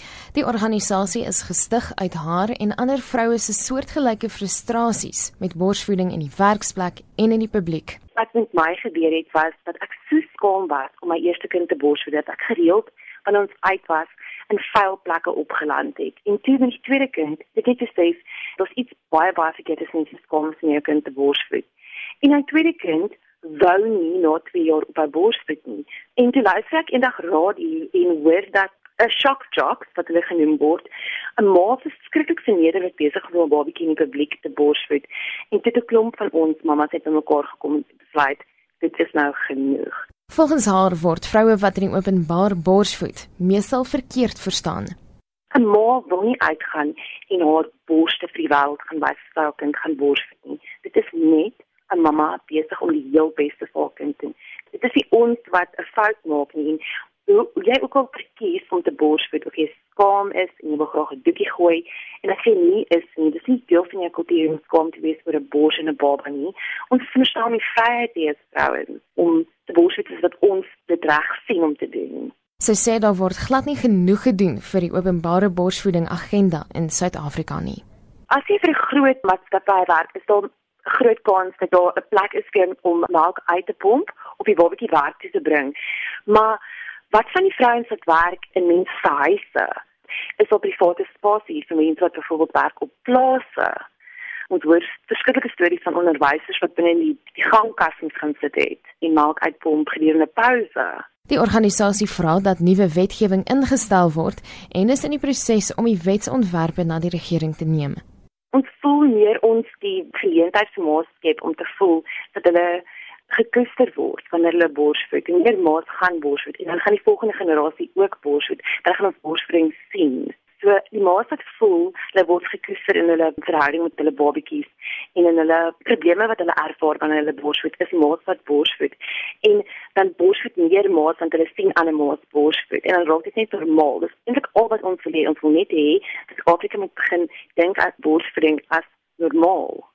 Die organisasie is gestig uit haar en ander vroue se soortgelyke frustrasies met borsvoeding in die werksplek en in die publiek. Wat met my gebeur het was dat ek so skaam was om my eerste kind te borsvoed dat ek gereeld van ons uit was en vuil plekke opgeland het. En toe met die tweede kind, dit het gesê, daar's iets baie baie verkeerd is nie skaam om my kind te borsvoed. En my tweede kind wou nie na 2 jaar op haar borsvoed nie. En toe luister ek eendag radio en hoor dat 'n shock jock wat hulle genoem word, 'n ma se skrikkelik verneder wat besig was om 'n babatjie in die publiek te borsvoed. En dit 'n klomp van ons mammas het bymekaar gekom en besluit dit is nou genoeg. Volgens haar word vroue wat in openbaar borsvoed meestal verkeerd verstaan. 'n Ma wil nie uitgaan en haar borste vir die wêreld gaan wys vir haar kind gaan borsvoed nie. Dit is net 'n mamma besig om die heel beste vir haar kind te doen. Dit is nie ons wat 'n fout maak nie en hoe jy ook al verkies om te borsvoed of jy skaam is en jy wil graag 'n doekie gooi en as jy nie is nie, dis nie deel van jou kultuur om skaam te wees vir 'n bors en 'n baba nie. Ons verstaan die vryheid die is vrouens om te borsvoed is wat ons dit reg sien om te doen. Sy sê daar word glad nie genoeg gedoen vir die openbare borsvoeding agenda in Suid-Afrika nie. As jy vir 'n groot maatskappy werk, is daar groot kans dat daar 'n plek is vir om melk uit te pomp of die babatjie werk te bring. Maar wat van die vrouens wat werk in menshuise? Is op private spasie vir mense wat byvoorbeeld werk op plase? Ons hoor verskillende stories van onderwysers wat binne die, die gangkassings gaan sit het en melk uitpomp gedurende pouse. Die organisasie vra dat nuwe wetgewing ingestel word en is in die proses om die wetsontwerpe na die regering te neem ons voel meer ons die geleentheid vir maas skep om te voel dat hulle gekoester word wanneer hulle borsvoed en meer maas gaan borsvoed en dan gaan die volgende generasie ook borsvoed. Dan gaan ons borsvoeding sien so die maas wat voel hulle word gekoester in hulle verhouding met hulle babatjies en in hulle probleme wat hulle ervaar wanneer hulle borsvoed is maas wat borsvoed. En dan borsvoed meer maas want hulle sien ander maas borsvoed. En dan raak dit net normaal. Dis eintlik al wat ons wil hê. Ons wil net hê dat Afrika moet begin dink aan borsvoeding as normaal.